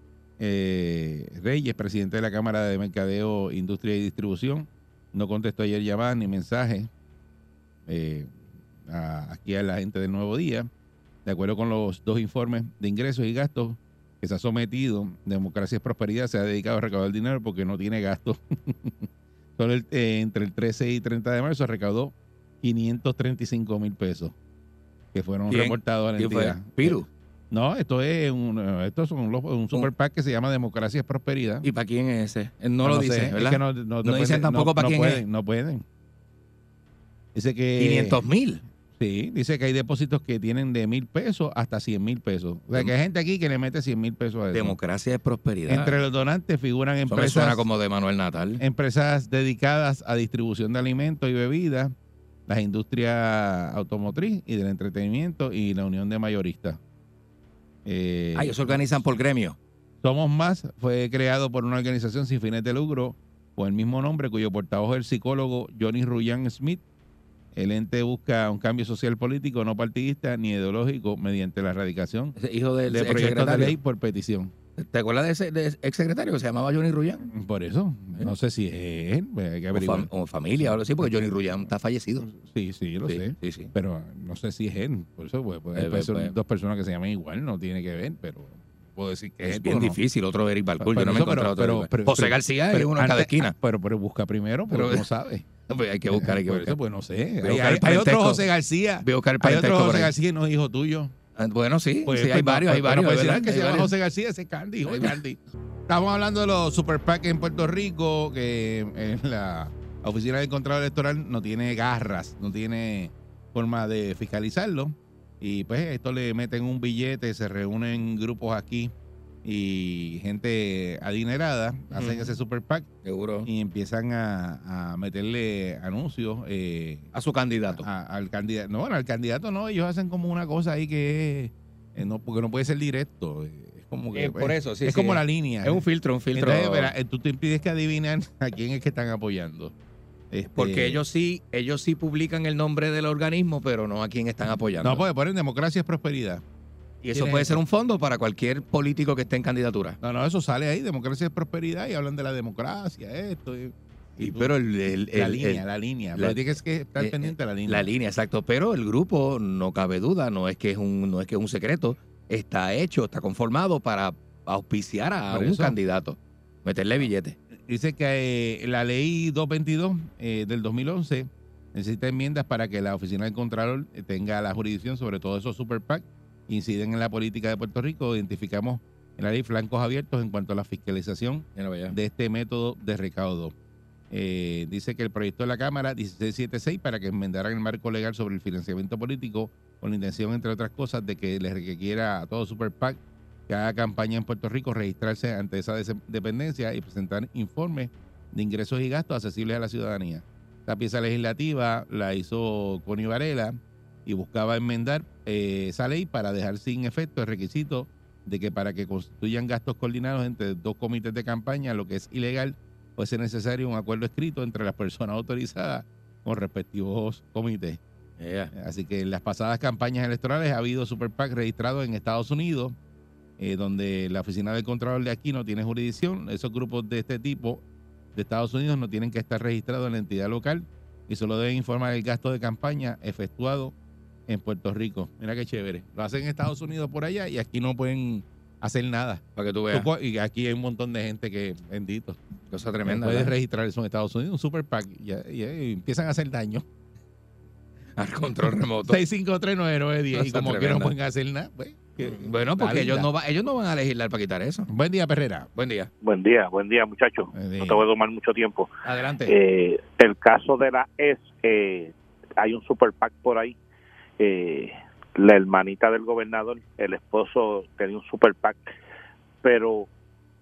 eh, Reyes, presidente de la Cámara de Mercadeo, Industria y Distribución, no contestó ayer llamadas ni mensajes eh, a- aquí a la gente del Nuevo Día. De acuerdo con los dos informes de ingresos y gastos que se ha sometido, Democracia es Prosperidad se ha dedicado a recaudar dinero porque no tiene gastos. Solo el- eh, entre el 13 y 30 de marzo recaudó 535 mil pesos que fueron ¿Quién? reportados a la ¿Quién fue? entidad. Eh, Piru. Oh. No, esto es un, eh, esto es un, un super PAC que se llama Democracia es Prosperidad. ¿Y para quién es ese? Él no, lo sé, dice, es ¿verdad? que Ah, no, no te No dicen pueden- tampoco no- no para quién es. pueden, No pueden. Dice que. 500 mil. Sí, dice que hay depósitos que tienen de mil pesos hasta 100 mil pesos. O sea, que hay gente aquí que le mete 100 mil pesos Pues a eso. Democracia es prosperidad. Entre los donantes figuran Eso me empresas suena como de Manuel Natal. empresas dedicadas a distribución de alimentos y bebidas, las industrias automotriz y del entretenimiento y la unión de mayoristas. Eh, Ah, ellos se organizan por gremio. Somos Más fue creado por una organización sin fines de lucro con el mismo nombre, cuyo portavoz es el psicólogo Johnny Ruyan Smith. El ente busca un cambio social político, no partidista ni ideológico, mediante la erradicación Ese hijo del de proyectos de exsecretario. ley por petición. ¿Te acuerdas de ese de ese exsecretario que se llamaba Johnny Rullán? Por eso, no sé si es él, pues, hay que ¿Eh? O, averiguar. fam- o familia o algo así, porque Johnny Rullán está fallecido. Sí, sí, lo sí, sé. sí, sí. Pero ah, no sé si es él. Por eso, pues, pues, hay Eh, pues, perso- pues. dos personas que se llaman igual, no tiene que ver, pero puedo decir que Es él, bien porque no. difícil, otro Eric Balcour. Por Yo no me he eso, pero- encontrado otro pero- Eric Balcour. pero- José pero- García es pero uno en cada antes- ah, esquina. Pero, pero busca primero, porque Pero- no sabe. Pues hay que buscar, hay que Por buscar. eso, pues no sé. Voy a Hay, buscar el hay- hay otro parentesco. José García. Voy a buscar el Hay otro parentesco por José ahí. García y no es hijo tuyo. Ah, Bueno, sí, Pues, sí, hay pues, varios, hay pues, varios. pues, si ¿verdad? no, que Hay se llama varios. José García, ese es Candy, hijo de Candy. Estamos hablando de los super PAC en Puerto Rico, que en la oficina del Contralor Electoral no tiene garras, no tiene forma de fiscalizarlo. Y pues esto le meten un billete, se reúnen grupos aquí y gente adinerada, hacen Ujú. ese super PAC Seguro. y empiezan a, a meterle anuncios. eh, A su candidato. a- al candidato. No, bueno, al candidato no, ellos hacen como una cosa ahí que es. eh, no, porque no puede ser directo. eh, Es como que. Eh, por eh, eso, sí, Es sí, como es- la línea. eh. Es un filtro, un filtro. Entonces, verá, eh, tú te impides que adivinan a quién es que están apoyando. Este, Porque ellos sí, ellos sí publican el nombre del organismo, pero no a quién están apoyando. No, porque ponen democracia es prosperidad. y eso tiene- puede ser un fondo para cualquier político que esté en candidatura. No, no, eso sale ahí, democracia es prosperidad, y hablan de la democracia, esto. y- Y, tú- pero el, el- la el- línea, el- la línea. la- pero tienes que estar eh, pendiente de la línea. la línea, exacto. Pero el grupo, no cabe duda, no es que es un, no es que es un secreto, está hecho, está conformado para auspiciar a Por un eso. candidato, meterle billetes. dice que eh, la ley 222 eh, del 2011 necesita enmiendas para que la oficina del Contralor eh, tenga la jurisdicción sobre todos esos super PAC que inciden en la política de Puerto Rico. Identificamos en la ley flancos abiertos en cuanto a la fiscalización de este método de recaudo. Eh, dice que el proyecto de la Cámara 1676 para que enmendaran el marco legal sobre el financiamiento político con la intención, entre otras cosas, de que les requiera a todo Super PAC que haga campaña en Puerto Rico registrarse ante esa des- dependencia y presentar informes de ingresos y gastos accesibles a la ciudadanía. Esta pieza legislativa la hizo Connie Varela y buscaba enmendar eh, esa ley para dejar sin efecto el requisito de que para que constituyan gastos coordinados entre dos comités de campaña, lo que es ilegal, puede ser necesario un acuerdo escrito entre las personas autorizadas con respectivos comités. Yeah. Así que en las pasadas campañas electorales ha habido Super PAC registrados en Estados Unidos, eh, donde la oficina del Contralor de aquí no tiene jurisdicción. Esos grupos de este tipo de Estados Unidos no tienen que estar registrados en la entidad local y solo deben informar el gasto de campaña efectuado en Puerto Rico. Mira qué chévere. Lo hacen en Estados Unidos por allá y aquí no pueden hacer nada. Para que tú Tú veas. co- Y aquí hay un montón de gente que, bendito, tremenda. Cosa tremenda. Puedes ¿verdad? registrar eso en Estados Unidos, un super PAC, y, y- y empiezan a hacer daño. Al control remoto. 6539910 y Cosa como que no tremenda. pueden hacer nada. pues, que- Bueno, porque la ellos linda. no, va- ellos no van a legislar para quitar eso. Buen día, Perrera. Buen día. Buen día, buen día, muchachos. Buen día. No te voy a tomar mucho tiempo. Adelante. Eh, el caso de la es, eh, hay un super PAC por ahí. Eh, la hermanita del gobernador, el esposo tenía un super PAC, pero